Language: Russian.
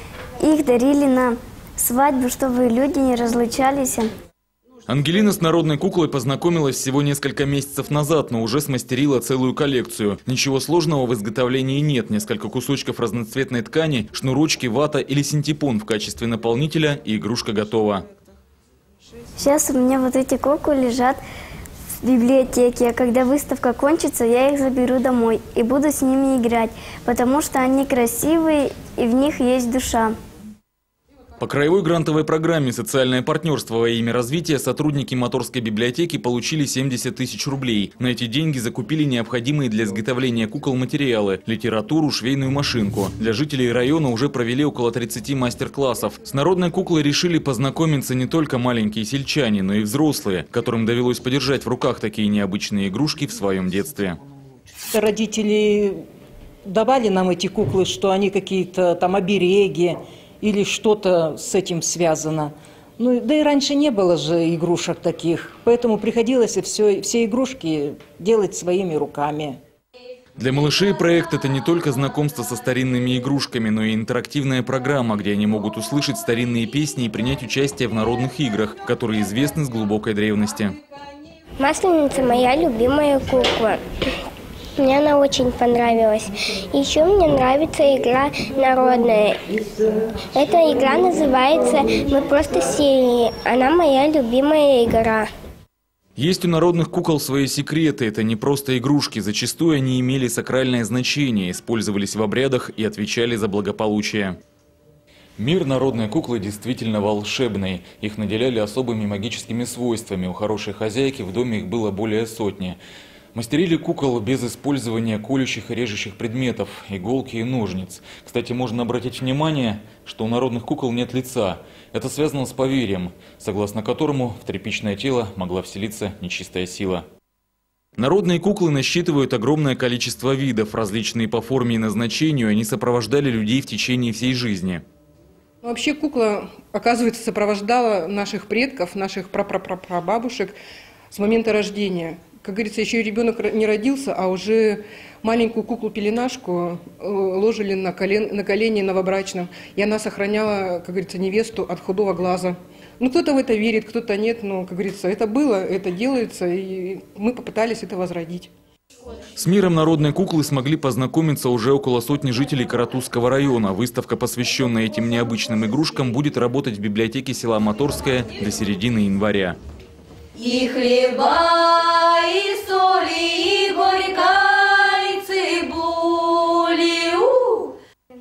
Их дарили на свадьбу, чтобы люди не разлучались. Ангелина с народной куклой познакомилась всего несколько месяцев назад, но уже смастерила целую коллекцию. Ничего сложного в изготовлении нет. Несколько кусочков разноцветной ткани, шнурочки, вата или синтепон в качестве наполнителя и игрушка готова. Сейчас у меня вот эти куклы лежат в библиотеке. А когда выставка кончится, я их заберу домой и буду с ними играть, потому что они красивые и в них есть душа. По краевой грантовой программе «Социальное партнерство во имя развития» сотрудники Моторской библиотеки получили 70 тысяч рублей. На эти деньги закупили необходимые для изготовления кукол материалы – литературу, швейную машинку. Для жителей района уже провели около 30 мастер-классов. С народной куклой решили познакомиться не только маленькие сельчане, но и взрослые, которым довелось подержать в руках такие необычные игрушки в своем детстве. Родители давали нам эти куклы, что они какие-то там обереги, или что-то с этим связано. Ну, да и раньше не было же игрушек таких, поэтому приходилось все, все игрушки делать своими руками. Для малышей проект – это не только знакомство со старинными игрушками, но и интерактивная программа, где они могут услышать старинные песни и принять участие в народных играх, которые известны с глубокой древности. Масленица – моя любимая кукла. Мне она очень понравилась. Еще мне нравится игра народная. Эта игра называется «Мы просто сильнее». Она моя любимая игра. Есть у народных кукол свои секреты. Это не просто игрушки. Зачастую они имели сакральное значение, использовались в обрядах и отвечали за благополучие. Мир народной куклы действительно волшебный. Их наделяли особыми магическими свойствами. У хорошей хозяйки в доме их было более сотни. Мастерили кукол без использования колющих и режущих предметов, иголки и ножниц. Кстати, можно обратить внимание, что у народных кукол нет лица. Это связано с поверьем, согласно которому в тряпичное тело могла вселиться нечистая сила. Народные куклы насчитывают огромное количество видов, различные по форме и назначению, они сопровождали людей в течение всей жизни. Вообще кукла, оказывается, сопровождала наших предков, наших прапрапрабабушек с момента рождения как говорится, еще ребенок не родился, а уже маленькую куклу-пеленашку э, ложили на, колен, на колени новобрачным, и она сохраняла, как говорится, невесту от худого глаза. Ну, кто-то в это верит, кто-то нет, но, как говорится, это было, это делается, и мы попытались это возродить. С миром народной куклы смогли познакомиться уже около сотни жителей Каратузского района. Выставка, посвященная этим необычным игрушкам, будет работать в библиотеке села Моторская до середины января. И хлеба,